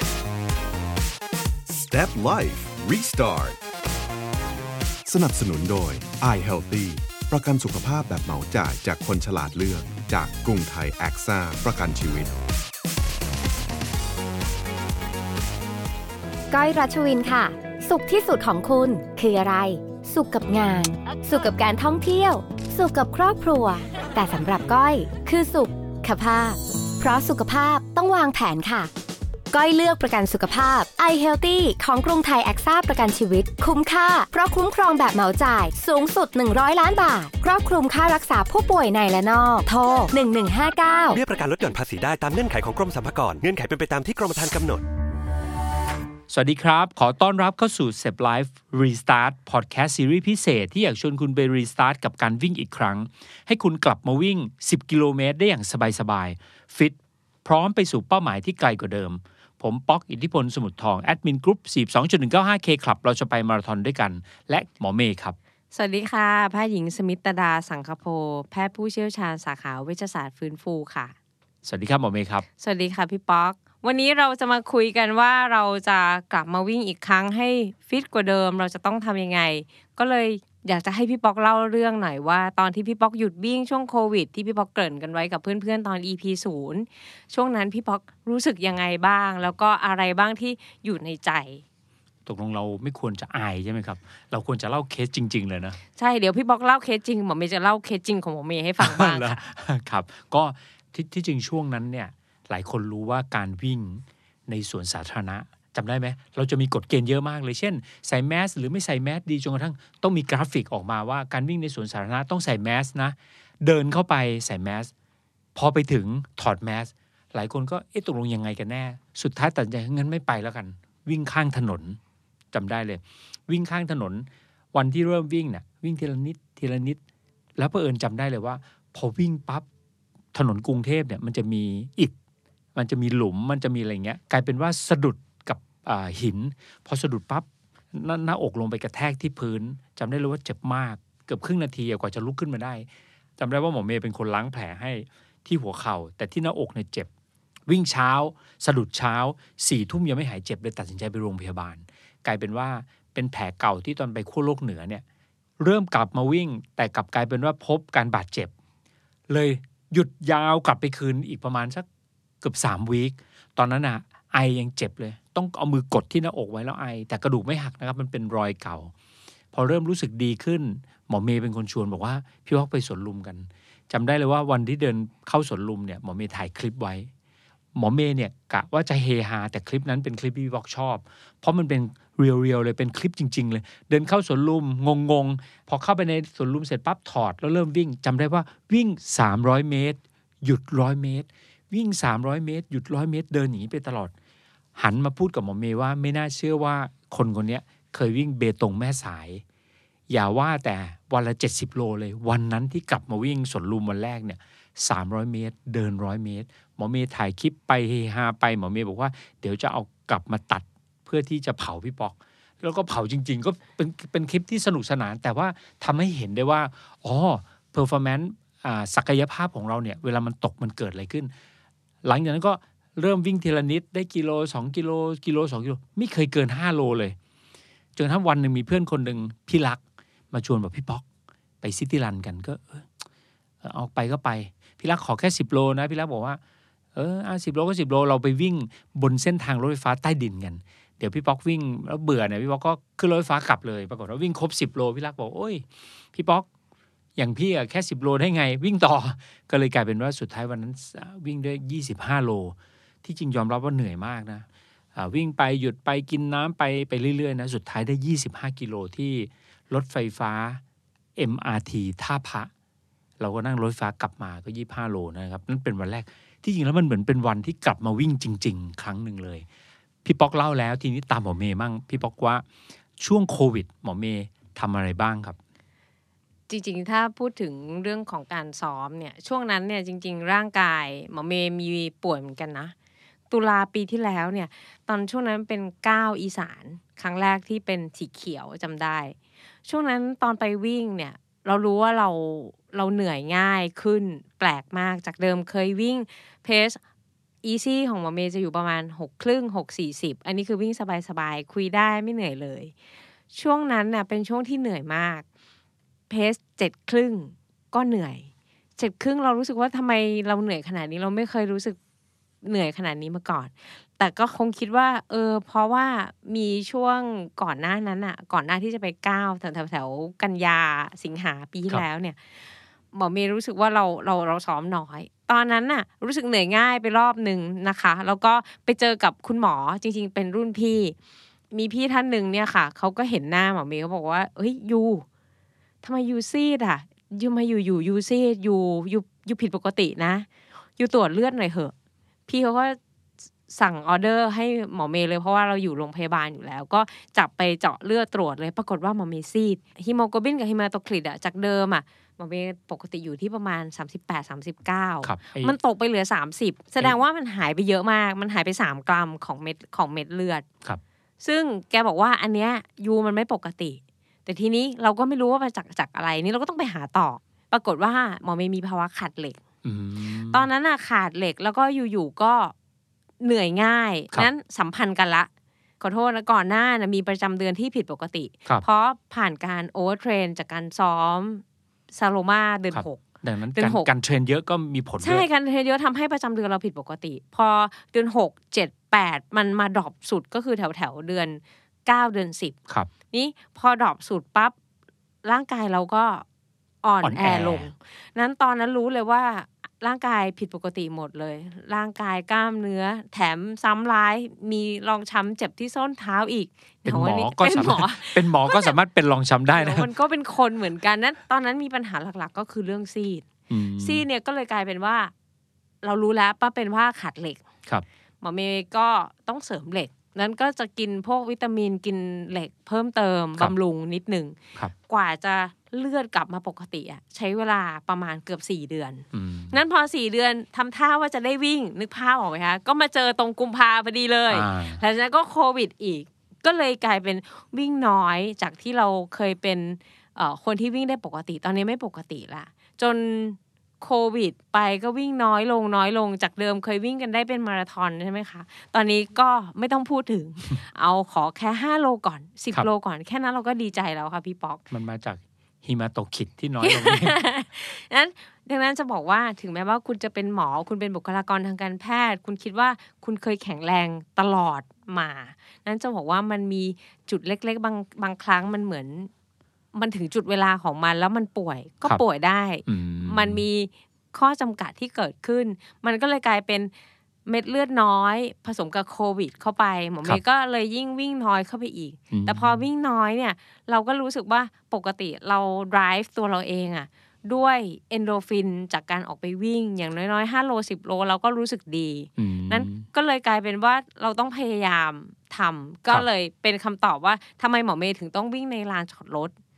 Step Life Restart สนับสนุนโดย i Healthy ประกันสุขภาพแบบเหมาจ่ายจากคนฉลาดเลือก จากกรุงไทยแอคซ่าประกันชีวิต ก้อยรัชวินค่ะ สุขที่สุดของคุณคืออะไร สุขกับงาน สุขกับการท่องเที่ยว สุขกับครอบครัว แต่สำหรับก้อย คือสุข ค่าภาพ เพราะสุขภาพต้องวางแผนค่ะ ก้อยเลือกประกันสุขภาพ i Healthy ของกรุงไทยแอคซ่าประกันชีวิต คุ้มค่า เพราะคุ้มครองแบบเหมาจ่าย สูงสุด 100 ล้านบาท ครอบคลุมค่ารักษาผู้ป่วยในและนอก โทร 1159 เบี้ยประกันลดหย่อนภาษีได้ตามเงื่อนไขของกรมสรรพากร เงื่อนไขเป็นไปตามที่กรมธรรม์กำหนด สวัสดีครับ ขอต้อนรับเข้าสู่ s e p Life Restart Podcast Series พิเศษ ที่อยากชวนคุณไป Restart กับการวิ่งอีกครั้ง ให้คุณกลับมาวิ่ง 10 กิโลเมตรได้อย่างสบายๆ ฟิต พร้อมไปสู่เป้าหมายที่ไกลกว่าเดิม ผมป๊อกอิทธิพลสมุทรทอง แอดมินกรุ๊ป 42.195K คลับ เราจะไปมาราธอนด้วยกัน และหมอเมย์ครับ สวัสดีค่ะ แพทย์หญิงสมิตดาสังคโพแพทย์ผู้เชี่ยวชาญสาขาเวชศาสตร์ฟื้นฟูค่ะ สวัสดีครับหมอเมย์ครับ สวัสดีค่ะพี่ป๊อก วันนี้เราจะมาคุยกันว่าเราจะกลับมาวิ่งอีกครั้งให้ฟิตกว่าเดิม เราจะต้องทำยังไง ก็เลยอยากจะให้พี่ป๊อกเล่าเรื่องหน่อยว่า ตอนที่พี่ป๊อกหยุดวิ่งช่วงโควิด ที่พี่ป๊อกเกริ่นกันไว้กับเพื่อนๆตอน EP ศูนย์ช่วงนั้นพี่ป๊อกรู้สึกยังไงบ้าง แล้วก็อะไรบ้างที่อยู่ในใจตกลงเราไม่ควรจะอายใช่ไหมครับ เราควรจะเล่าเคสจริง ๆ เลยนะใช่เดี๋ยวพี่ป๊อกเล่าเคสจริงหมอเมย์จะเล่าเคสจริงของหมอเมย์ให้ฟังบ้างเหรอค่ะครับ ก็ที่ที่จริงช่วงนั้นเนี่ย หลายคนรู้ว่าการวิ่งในสวนสาธารณะจำได้ไหม เราจะมีกฎเกณฑ์เยอะมากเลย เช่น ใส่แมสหรือไม่ใส่แมสดีจนกระทั่งต้องมีกราฟิกออกมาว่าการวิ่งในสวนสาธารณะต้องใส่แมสนะ เดินเข้าไปใส่แมส พอไปถึงถอดแมส หลายคนก็เอ๊ะตกลงยังไงกันแน่ สุดท้ายตัดใจงั้นไม่ไปแล้วกัน วิ่งข้างถนนจำได้เลย วิ่งข้างถนน วันที่เริ่มวิ่งเนี่ยวิ่งทีละนิดทีละนิด แล้วเผอิญจำได้เลยว่า พอวิ่งปั๊บถนนกรุงเทพเนี่ยมันจะมีอิฐ มันจะมีหลุมมันจะมีอะไรเงี้ยกลายเป็นว่าสะดุดกับหิน พอสะดุดปั๊บหน้าอกลงไปกระแทกที่พื้นจำได้เลยว่าเจ็บมากเกือบครึ่งนาทีกว่าจะลุกขึ้นมาได้จำได้ว่าหมอเมย์เป็นคนล้างแผลให้ที่หัวเข่าแต่ที่หน้าอกเนี่ยเจ็บ วิ่งเช้า สะดุดเช้าสี่ทุ่มยังไม่หายเจ็บเลยตัดสินใจไปโรงพยาบาล กลายเป็นว่าเป็นแผลเก่าที่ตอนไปขั้วโลกเหนือเนี่ยเริ่มกลับมาวิ่ง แต่กลับกลายเป็นว่าพบการบาดเจ็บ เลยหยุดยาวกลับไปคืนอีกประมาณสัก เกือบสามวีคตอนนั้นอะไอยังเจ็บเลย ต้องเอามือกดที่หน้าอกไว้แล้วไอ แต่กระดูกไม่หักนะครับ มันเป็นรอยเก่า พอเริ่มรู้สึกดีขึ้น หมอเมย์เป็นคนชวนบอกว่าพี่วอกไปสวนลุมกันจำได้เลยว่าวันที่เดินเข้าสวนลุมเนี่ยหมอเมย์ถ่ายคลิปไว้ หมอเมย์เนี่ยกะว่าจะเฮฮาแต่คลิปนั้นเป็นคลิปที่พี่วอกชอบ เพราะมันเป็นเรียวๆเลยเป็นคลิปจริง ๆ เลย เดินเข้าสวนลุมงงๆพอเข้าไปในสวนลุมเสร็จปั๊บถอดแล้วเริ่มวิ่งจำได้ว่าวิ่ง 300 เมตร หยุดร้อยเมตร วิ่ง 300 เมตร หยุดร้อยเมตร เดินอย่างนี้ไปตลอด หันมาพูดกับหมอเมย์ว่าไม่น่าเชื่อว่าคนคนนี้เคยวิ่งเบตงแม่สาย อย่าว่าแต่วันละ 70 โลเลย วันนั้นที่กลับมาวิ่งสวนลุมวันแรกเนี่ย300 เมตร เดินร้อยเมตร หมอเมย์ถ่ายคลิปไปเฮฮาไปหมอเมย์บอกว่าเดี๋ยวจะเอากลับมาตัดเพื่อที่จะเผาพี่ปอกแล้วก็เผาจริง ๆ ก็เป็นเป็นคลิปที่สนุกสนาน แต่ว่าทำให้เห็นได้ว่า อ๋อเพอร์ฟอร์แมนซ์ศักยภาพของเราเนี่ย เวลามันตกมันเกิดอะไรขึ้น หลังจากนั้นก็เริ่มวิ่งทีละนิดได้กิโลสองกิโลกิโลสองกิโลไม่เคยเกินห้าโลเลย จนทั่งวันหนึ่งมีเพื่อนคนหนึ่งพี่รักมาชวนแบบพี่ป๊อก ไปซิตี้รันกันก็เออเออเอาไปก็ไป พี่รักขอแค่สิบโลนะ พี่รักบอกว่า เอออะสิบโลก็สิบโลเราไปวิ่งบนเส้นทางรถไฟฟ้าใต้ดินกัน เดี๋ยวพี่ป๊อกวิ่งแล้วเบื่อเนี่ยพี่ป๊อกก็ขึ้นรถไฟฟ้ากลับเลย ปรากฏว่าวิ่งครบสิบโลพี่รักบอกโอ้ยพี่ป๊อก อย่างพี่อะแค่สิบโลได้ไง วิ่งต่อก็เลยกลายเป็นว่าสุดท้ายวันนั้นวิ่งได้ยี่สิบห้าโล ที่จริงยอมรับว่าเหนื่อยมากนะวิ่งไปหยุดไปกินน้ำไปไปเรื่อยๆนะสุดท้ายได้25กิโลที่รถไฟฟ้า MRT ท่าพระเราก็นั่งรถไฟฟ้ากลับมาก็25โลนะครับนั่นเป็นวันแรกที่จริงแล้วมันเหมือนเป็นวันที่กลับมาวิ่งจริง ๆ ครั้งหนึ่งเลย พี่ป๊อกเล่าแล้วทีนี้ตามหมอเมย์มั่งพี่ป๊อกว่าช่วงโควิดหมอเมย์ทำอะไรบ้างครับ จริงๆ ถ้าพูดถึงเรื่องของการซ้อมเนี่ย ช่วงนั้นเนี่ยจริง ๆ ร่างกายหมอเมย์มีป่วยเหมือนกันนะ ตุลาปีที่แล้วเนี่ย ตอนช่วงนั้นเป็นก้าวอีสาน ครั้งแรกที่เป็นสีเขียวจำได้ ช่วงนั้นตอนไปวิ่งเนี่ย เรารู้ว่าเราเราเหนื่อยง่ายขึ้นแปลกมากจากเดิมเคยวิ่งเพสอีซี่ของหมอเมย์จะอยู่ประมาณหกครึ่งหกสี่สิบอันนี้คือวิ่งสบายๆคุยได้ไม่เหนื่อยเลย ช่วงนั้นน่ะเป็นช่วงที่เหนื่อยมาก เพสเจ็ดครึ่งก็เหนื่อยเจ็ดครึ่งเรารู้สึกว่าทำไมเราเหนื่อยขนาดนี้เราไม่เคยรู้สึกเหนื่อยขนาดนี้มาก่อน แต่ก็คงคิดว่า เออ เพราะว่ามีช่วงก่อนหน้านั้นอะก่อนหน้าที่จะไปก้าวแถวแถวๆกันยาสิงหาปีที่ครับแล้วเนี่ยหมอเมย์รู้สึกว่าเราเราเราซ้อมน้อย ตอนนั้นน่ะ รู้สึกเหนื่อยง่ายไปรอบหนึ่งนะคะ แล้วก็ไปเจอกับคุณหมอจริง ๆ เป็นรุ่นพี่ มีพี่ท่านหนึ่งเนี่ยค่ะเขาก็เห็นหน้าหมอเมย์เขาบอกว่าเฮ้ยยู ทำไมยูซีดอะยูมาอยู่อยู่ยูซีดยูยูยูผิดปกตินะยูตรวจเลือดหน่อยเหอะ พี่เขาก็สั่งออเดอร์ให้หมอเมย์เลยเพราะว่าเราอยู่โรงพยาบาลอยู่แล้ว ก็จับไปเจาะเลือดตรวจเลยปรากฏว่าหมอเมย์ซีดฮีโมโกลบินกับฮีมาโตคลิดอะจากเดิมอะหมอเมย์ปกติอยู่ที่ประมาณ 38 39ครับไอ้มันตกไปเหลือ 30 แสดงว่ามันหายไปเยอะมาก มันหายไป 3 กรัมของเม็ดของเม็ดเลือดครับ ซึ่งแกบอกว่าอันเนี้ยยูมันไม่ปกติ แต่ทีนี้เราก็ไม่รู้ว่ามาจากจากอะไรนี่เราก็ต้องไปหาต่อ ปรากฏว่าหมอเมย์มีภาวะขาดเหล็กอืมตอนนั้นอะขาดเหล็กแล้วก็อยู่ๆก็เหนื่อยง่ายครับนั้นสัมพันธ์กันละขอโทษนะก่อนหน้านะมีประจำเดือนที่ผิดปกติครับเพราะผ่านการโอเวอร์เทรนจากการซ้อมซาโลมาเดือนครับหกดังนั้นเดือนการหกการเทรนเยอะก็มีผลด้ใช่วยการเทรนเยอะทำให้ประจำเดือนเราผิดปกติ พอเดือนหกเจ็ดแปดมันมาดรอปสุดก็คือแถวแถวๆเดือนเก้าเดือนสิบครับ นี่พอดรอปสุดปั๊บร่างกายเราก็อ่อนอ่อนแอแอลง นั้นตอนนั้นรู้เลยว่าร่างกายผิดปกติหมดเลย ร่างกายกล้ามเนื้อ แถมซ้ำร้ายมีรองช้ำเจ็บที่ส้นเท้าอีกเป็นหมอดี๋ยวก็เป็นสาหมมาอรถเป็นหมอก็สามารถเป็นรองช้ำได้นะเดี๋ยวมันก็เป็นคนเหมือนกันนั้นตอนนั้นมีปัญหาหลักๆ ก็คือเรื่องซีดอืมซีดเนี่ยก็เลยกลายเป็นว่า เรารู้แล้วป้าเป็นว่าขาดเหล็กครับหมอเมย์ก็ต้องเสริมเหล็ก นั้นก็จะกินพวกวิตามินกินเหล็กเพิ่มเติมครับบำรุงนิดหนึ่งครับกว่าจะเลือดกลับมาปกติอะใช้เวลาประมาณเกือบสี่เดือนอืมนั้นพอสี่เดือนทำท่าว่าจะได้วิ่งนึกภาพออกไหมคะก็มาเจอตรงกุมภาพอดีเลยอ่าหลังจากนั้นก็โควิดอีก ก็เลยกลายเป็นวิ่งน้อยจากที่เราเคยเป็นเอ่อคนที่วิ่งได้ปกติ ตอนนี้ไม่ปกติละจน โควิด ไปก็วิ่งน้อยลงน้อยลงจากเดิมเคยวิ่งกันได้เป็นมาราธอนใช่ไหมคะ ตอนนี้ก็ไม่ต้องพูดถึง เอาขอแค่ 5 โลก่อนครั10บโลก่อน แค่นั้นเราก็ดีใจแล้วค่ะพี่ป๊อก มันมาจากฮิมาโตคิดที่น้อยลงนี่นั้นดังนั้นจะบอกว่าถึงแม้ว่าคุณจะเป็นหมอคุณเป็นบุคลากรทางการแพทย์ คุณคิดว่าคุณเคยแข็งแรงตลอดมา นั้นจะบอกว่ามันมีจุดเล็ก ๆ บางบางครั้งมันเหมือน มันถึงจุดเวลาของมันแล้วมันป่วยก็ครับป่วยได้อื มันมีข้อจำกัดที่เกิดขึ้น มันก็เลยกลายเป็นเม็ดเลือดน้อย ผสมกับโควิด เข้าไปหมอเมย์ก็เลยยิ่งวิ่งน้อยเข้าไปอีกมแต่พอวิ่งน้อยเนี่ย เราก็รู้สึกว่าปกติเรา drive ตัวเราเองอะด้วยเอนโดฟินจากการออกไปวิ่ง อย่างน้อยๆ5โล10 โล เราก็รู้สึกดีอืมนั้นก็เลยกลายเป็นว่าเราต้องพยายามทำก็ครับเลยเป็นคำตอบว่าทำไมหมอเมย์ถึงต้องวิ่งในลานจอดรถ